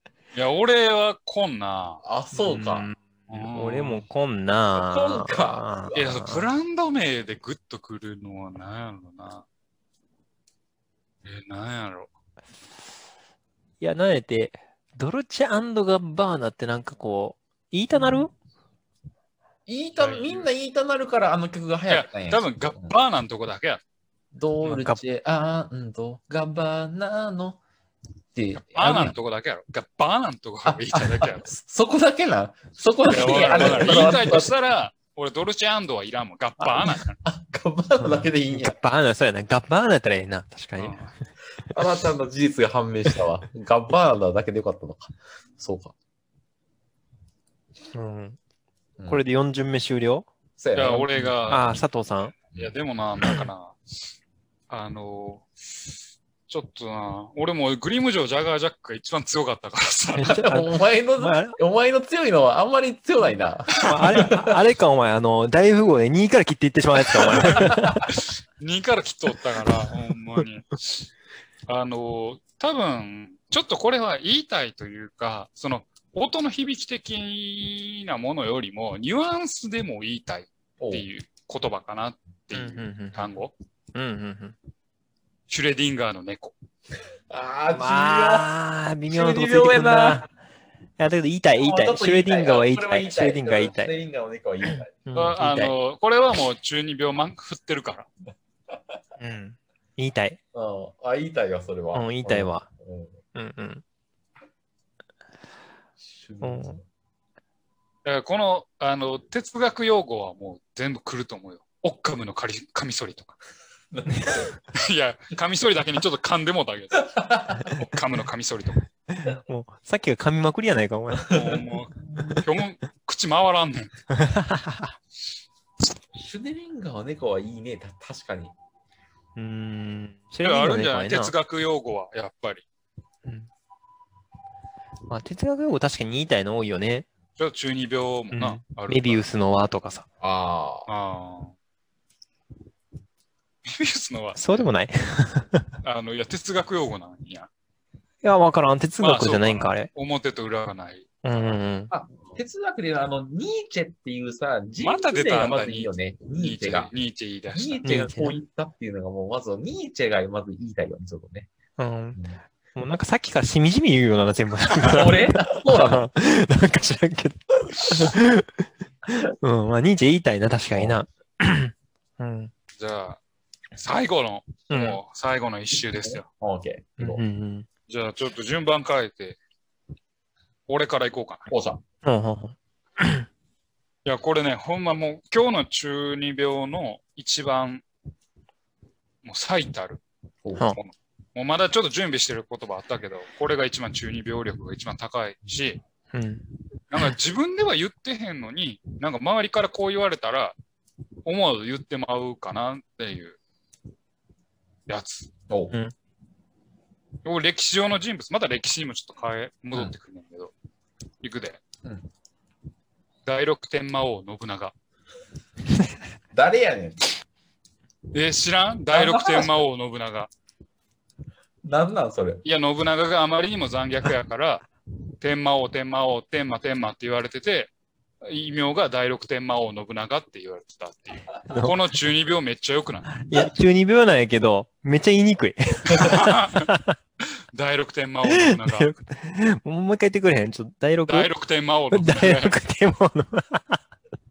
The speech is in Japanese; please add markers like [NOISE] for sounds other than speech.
いや、俺はこんな。あ、そうか。うん俺もこんこな。んかいや、そのブランド名でグッとくるのは何やろな。え、何やろ。いや、なんやって、ドルチェガッバーナってなんかこう、言いたなる言いた、みんな言いたなるからあの曲がい流行やったんや。、多分ガッバーナのとこだけや。ドルチェアンドガバナのってバーナのとこだけやろ。ガッバーナのとこが言いたいだけやろ。そこだけなそこだいけやわからんわからん言いたいとしらたら、俺ドルチェはいらんもん。ガッバーナやから。ガバナだけでいいんガやッバーナ、そうやな。ガッバーナやったらええな。確かに。あなたの事実が判明したわガバナだけでよかったのかそうか、うん。うんこれで4巡目終了そううんいやや、ね俺があ、あ、佐藤さ [LAUGHS] ん。いや、でもな、なんかな、あの、ちょっとな、俺もグリムジョー・ジャガー・ジャックが一番強かったからさ。えちょあお前お前のあれお前の強いのはあんまり強ないなあれ、あれか、お前、あの、大富豪で2位から切っていってしまうやつか、お前。 2から切っとったから、ほんまに。あの、多分、ちょっとこれは言いたいというか、その、音の響き的なものよりも、ニュアンスでも言いたいっおていう言葉かなってうんういうん単語。うん。うんうんうん。シュレディンガーの猫。あまあ、微妙妙なとこついてくるな。いや、だけど言いたあい、言いたい。シュレディンガーは言いたい。シュレディンガーは言いたシュレい。ディンガーの猫は言いたいうんあ言いの、これはもう中二病漫画振ってるから。たい。うん言いたい。うんあ言いたいわそれはうん、言いたいわ。うんうんうん。うんだからこの、あの、哲学用語はもう全部来ると思うよ。オッカムのカリカミソリとか。 [LAUGHS] いや、カミソリだけにちょっと噛んでもうたけど。 [LAUGHS] オッカムのカミソリとか。もう、さっきが噛みまくりやないか、お前。もう、もう、基本口回らん [LAUGHS] ねん。シュネリンガーは猫はいいね、た確かに。うーん。シいュレデやィあンガるんーのじゃ猫なはええいな哲学用語は、やっぱり。うんまあ、哲学用語確かに言いたいの多いよね。じゃあ中二病もな、あうんるからメビウスの輪とかさ。ああ。ああ。メビウスのは、そうでもない [LAUGHS] いあの、いや、哲学用語なんや。や、わからん。哲学じゃないんか、あれ。表と裏がない。うんうんうん。哲学でいうのはあの、ニーチェっていうさ、人また出生たがまずいいよね。ニーチェが。ニーチェ言い出ニしーチェがこう言ったっていうのがもう、まず、ニーチェがまず言いたいよね、ちょっとね。うん、もうなんかさっきからしみじみ言うような、全部。俺 [LAUGHS] そうなの [LAUGHS] なんか知らんけど。 [LAUGHS] うん、まあ、ニーチェ言いたいな、確かにな。うん。た。じゃあ、最後の、うん。もう最後の一周ですよ。オーケうー。んうこんうん。じゃあ、ちょっと順番変えて、俺から行こうかな。うじゃん。うんうんうんいや、これね、ほんまもう、今日の中二病の一番、もう最たる。こうはもうまだちょっと準備してる言葉あったけど、これが一番中二病力が一番高いし、うん。なんか自分では言ってへんのに、なんか周りからこう言われたら、思わず言ってまうかなっていうやつ。おううん俺歴史上の人物、また歴史にもちょっと変え、戻ってくるんだけど、いくで。うん第六天魔王信長。誰やねん。えー知らん第六天魔王信長。なんなんそれ。いや、信長があまりにも残虐やから、 [LAUGHS] 天魔王、天魔王、天魔、天魔って言われてて、異名が第六天魔王信長って言われてたっていう。 [LAUGHS] この中二病めっちゃ良くないいや、中二病なんやけど、めっちゃ言いにくい。 [LAUGHS] 第六天魔王信 [LAUGHS] 長。もう [LAUGHS] もう一回言ってくれへん。ちょっと第六第六天魔王信大長。学でもの。